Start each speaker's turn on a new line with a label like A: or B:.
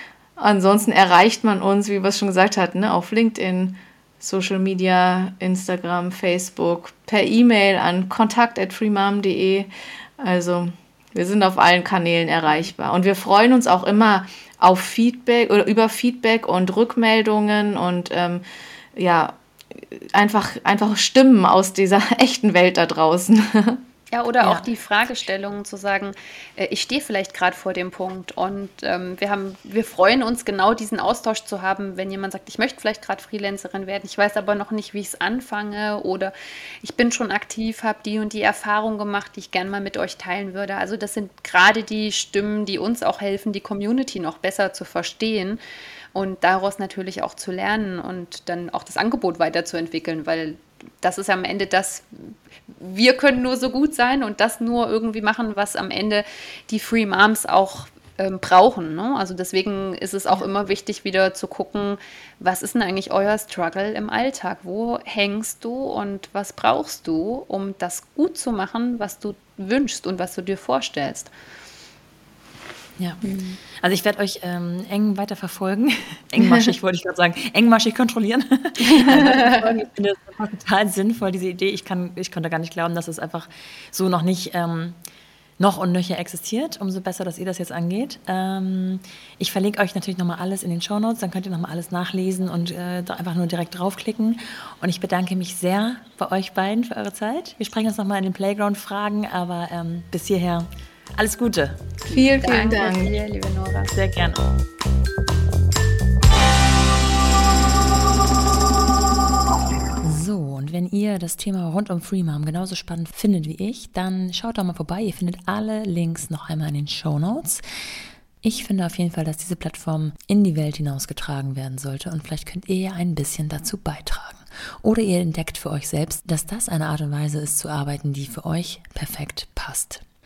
A: Ansonsten erreicht man uns, wie wir es schon gesagt hatten, ne, auf LinkedIn, Social Media, Instagram, Facebook, per E-Mail an kontakt.freemom.de. Also wir sind auf allen Kanälen erreichbar. Und wir freuen uns auch immer auf Feedback oder über Feedback und Rückmeldungen und ähm, ja, einfach, einfach Stimmen aus dieser echten Welt da draußen.
B: Ja, oder ja. auch die Fragestellungen zu sagen, äh, ich stehe vielleicht gerade vor dem Punkt und ähm, wir haben, wir freuen uns genau diesen Austausch zu haben, wenn jemand sagt, ich möchte vielleicht gerade Freelancerin werden, ich weiß aber noch nicht, wie ich es anfange oder ich bin schon aktiv, habe die und die Erfahrung gemacht, die ich gerne mal mit euch teilen würde. Also das sind gerade die Stimmen, die uns auch helfen, die Community noch besser zu verstehen und daraus natürlich auch zu lernen und dann auch das Angebot weiterzuentwickeln, weil das ist am Ende das, wir können nur so gut sein und das nur irgendwie machen, was am Ende die Free Moms auch ähm, brauchen. Ne? Also deswegen ist es auch immer wichtig, wieder zu gucken, was ist denn eigentlich euer Struggle im Alltag? Wo hängst du und was brauchst du, um das gut zu machen, was du wünschst und was du dir vorstellst?
C: Ja, mhm. also ich werde euch ähm, eng weiter verfolgen. Engmaschig wollte ich gerade sagen. Engmaschig kontrollieren. ich finde das total sinnvoll, diese Idee. Ich, kann, ich konnte gar nicht glauben, dass es einfach so noch nicht ähm, noch und nöcher existiert. Umso besser, dass ihr das jetzt angeht. Ähm, ich verlinke euch natürlich nochmal alles in den Show Notes. Dann könnt ihr nochmal alles nachlesen und äh, einfach nur direkt draufklicken. Und ich bedanke mich sehr bei euch beiden für eure Zeit. Wir sprechen uns nochmal in den Playground-Fragen, aber ähm, bis hierher alles Gute.
A: Vielen, vielen Dank. Dank.
B: Dir, liebe Nora.
C: Sehr gerne. So, und wenn ihr das Thema rund um Freemom genauso spannend findet wie ich, dann schaut doch mal vorbei. Ihr findet alle Links noch einmal in den Show Notes. Ich finde auf jeden Fall, dass diese Plattform in die Welt hinausgetragen werden sollte und vielleicht könnt ihr ja ein bisschen dazu beitragen. Oder ihr entdeckt für euch selbst, dass das eine Art und Weise ist zu arbeiten, die für euch perfekt passt.